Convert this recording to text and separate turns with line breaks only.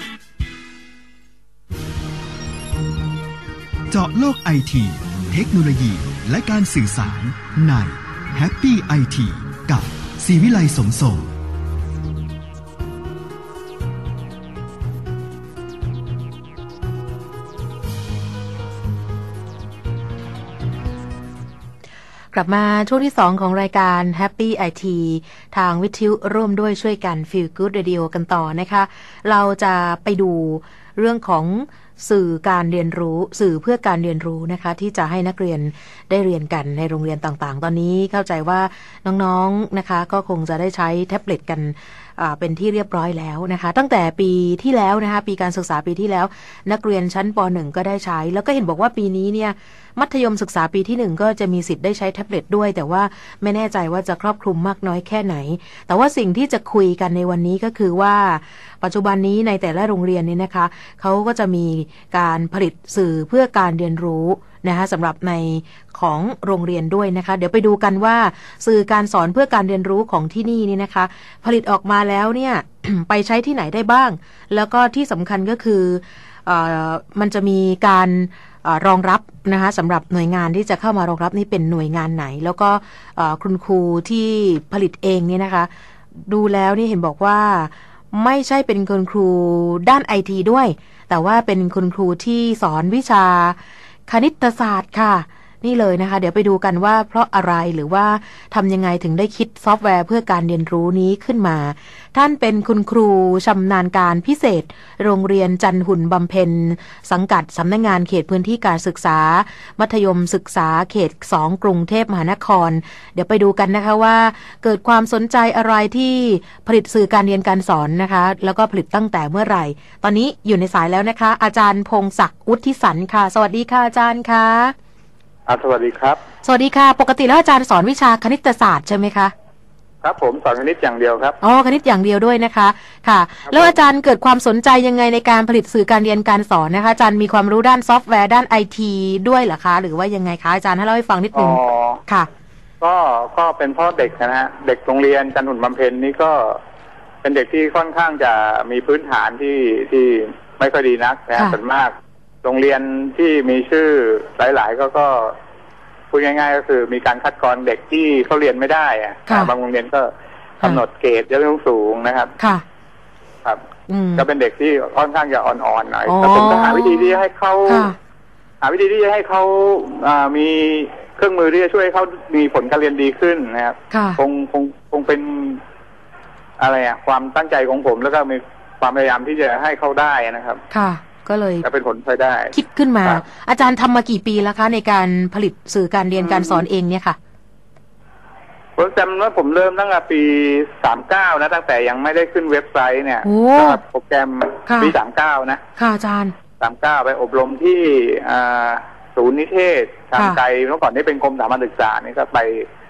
เจาะโลกไอที เทคโนโลยี และการสื่อสารใน Happy IT กับศิวิไลสมทรง
กลับมาช่วงที่ 2 ของรายการ Happy IT ทางวิทยุร่วมด้วยช่วยกัน Feel Good Radio กันต่อนะคะ เราจะไปดูเรื่องของ สื่อการเรียนรู้สื่อเพื่อการเรียนรู้นะคะ ที่จะให้นักเรียนได้เรียนกันในโรงเรียนต่างๆ ตอนนี้เข้าใจว่าน้องๆนะคะ ก็คงจะได้ใช้แท็บเล็ตกันเป็นที่เรียบร้อยแล้วนะคะ ตั้งแต่ปีที่แล้วนะคะ ปีการศึกษาปีที่แล้ว นักเรียนชั้นป .1 ก็ได้ใช้ แล้วก็เห็นบอกว่าปีนี้เนี่ย มัธยมศึกษาปีที่ 1 ก็จะมีสิทธิ์ได้ใช้แท็บเล็ตด้วย แต่ว่าไม่แน่ใจว่าจะครอบคลุมมากน้อยแค่ไหน แต่ว่าสิ่งที่จะคุยกันในวันนี้ก็คือว่า ปัจจุบันนี้ในแต่ละโรงเรียนนี่นะคะเขาก็จะมีการผลิตสื่อเพื่อการเรียนรู้นะคะสำหรับในของโรงเรียนด้วยนะคะ เดี๋ยวไปดูกันว่า สื่อการสอนเพื่อการเรียนรู้ของที่นี่นี่นะคะ ผลิตออกมาแล้วเนี่ยไปใช้ที่ไหนได้บ้าง แล้วก็ที่สำคัญก็คือออมันจะมีการ รองรับนะคะสำหรับหน่วยงานที่จะเข้ามารองรับนี่เป็นหน่วยงานไหน แล้วก็คุณครูที่ผลิตเองนี่นะคะ ดูแล้วนี่เห็นบอกว่าไม่ใช่เป็นคุณครูด้านไอทีด้วย แต่ว่าเป็นคุณครูที่สอนวิชาคณิตศาสตร์ค่ะ นี่เลยนะคะ เดี๋ยวไปดูกันว่าเพราะอะไรหรือว่าทำยังไงถึงได้คิดซอฟต์แวร์เพื่อการเรียนรู้นี้ขึ้นมา ท่านเป็นคุณครูชำนาญการพิเศษ โรงเรียนจันหุ่นบำเพ็ญ สังกัดสำนักงงานเขตพื้นที่การศึกษา มัธยมศึกษาเขต 2 กรุงเทพมหานคร เดี๋ยวไปดูกันนะคะว่า เกิดความสนใจอะไรที่ผลิตสื่อการเรียนการสอนนะคะ แล้วก็ผลิตตั้งแต่เมื่อไหร่ ตอนนี้อยู่ในสายแล้วนะคะ อาจารย์พงศักดิ์วุฒิสันค่ะ สวัสดีค่ะอาจารย์คะ
อ่าสวัสดีครับ
สวัสดีค่ะ ปกติแล้วอาจารย์สอนวิชาคณิตศาสตร์ใช่ไหมคะ
ครับผมสอนคณิตอย่างเดียวครับ
อ๋อคณิตอย่างเดียวด้วยนะคะค่ะ แล้วอาจารย์เกิดความสนใจยังไงในการผลิตสื่อการเรียนการสอนนะคะอาจารย์มีความรู้ด้านซอฟต์แวร์ด้านไอทีด้วยเหรอคะ หรือว่ายังไงคะอาจารย์ให้เล่าให้ฟังนิด
อ๋
นึ
อ
งค่ะ
ก็ก็เป็นเพ่อเด็กนะฮะเด็กโรงเรียนจันทร์หุ่นบำเพ็ญนี่ก็ เป็นเด็กที่ค่อนข้างจะมีพื้นฐานที่ที่ไม่ค่อยดีนักนะฮะ
ค่ะ
ส่วนมาก โรงเรียนที่มีชื่อหลาย ๆ ก็ก็ พูดง่ายๆก็คือมีการคัดกรองเด็กที่เขาเรียนไม่ได้อะ
ค่ะ
บางโรงเรียนก็กำหนดเกรดจะต้องสูงนะครับ
ค่ะ
ครับ
อืม
ก็เป็นเด็กที่ค่อนข้างจะอ่อนๆหน่อย
อ๋อ
แต่ผมจะหาวิธีที่ให้เขา
ค่ะ
หาวิธีที่จะให้เขาอ่ามีเครื่องมือที่จะช่วยให้เขามีผลการเรียนดีขึ้นนะครับ
ค่ะ
คงคงคงเป็นอะไรอะความตั้งใจของผมแล้วก็มีความพยายามที่จะให้เขาได้นะครับ
ค่ะ ก็เลย
จะเป็นผลพลอยได้
คิดขึ้นมา
ครับ
อาจารย์ทำมากี่ปีแล้วคะ ในการผลิตสื่อการเรียนการสอนเองเนี่ยค่ะ
ผมจำว่าผมเริ่มตั้งแต่ปีสามเก้านะ ตั้งแต่ยังไม่ได้ขึ้นเว็บไซต์เนี่ย
โอ้
ก็โปรแกรม
ค่ะ
ปีสามเก้านะ
ค่ะอาจารย์
สามเก้าไปอบรมที่อ่าศูนย์นิเทศทาง
ค่ะ
ไกลเมื่อก่อนนี่เป็นกรมสถาบันศึกษานี่ก็ไป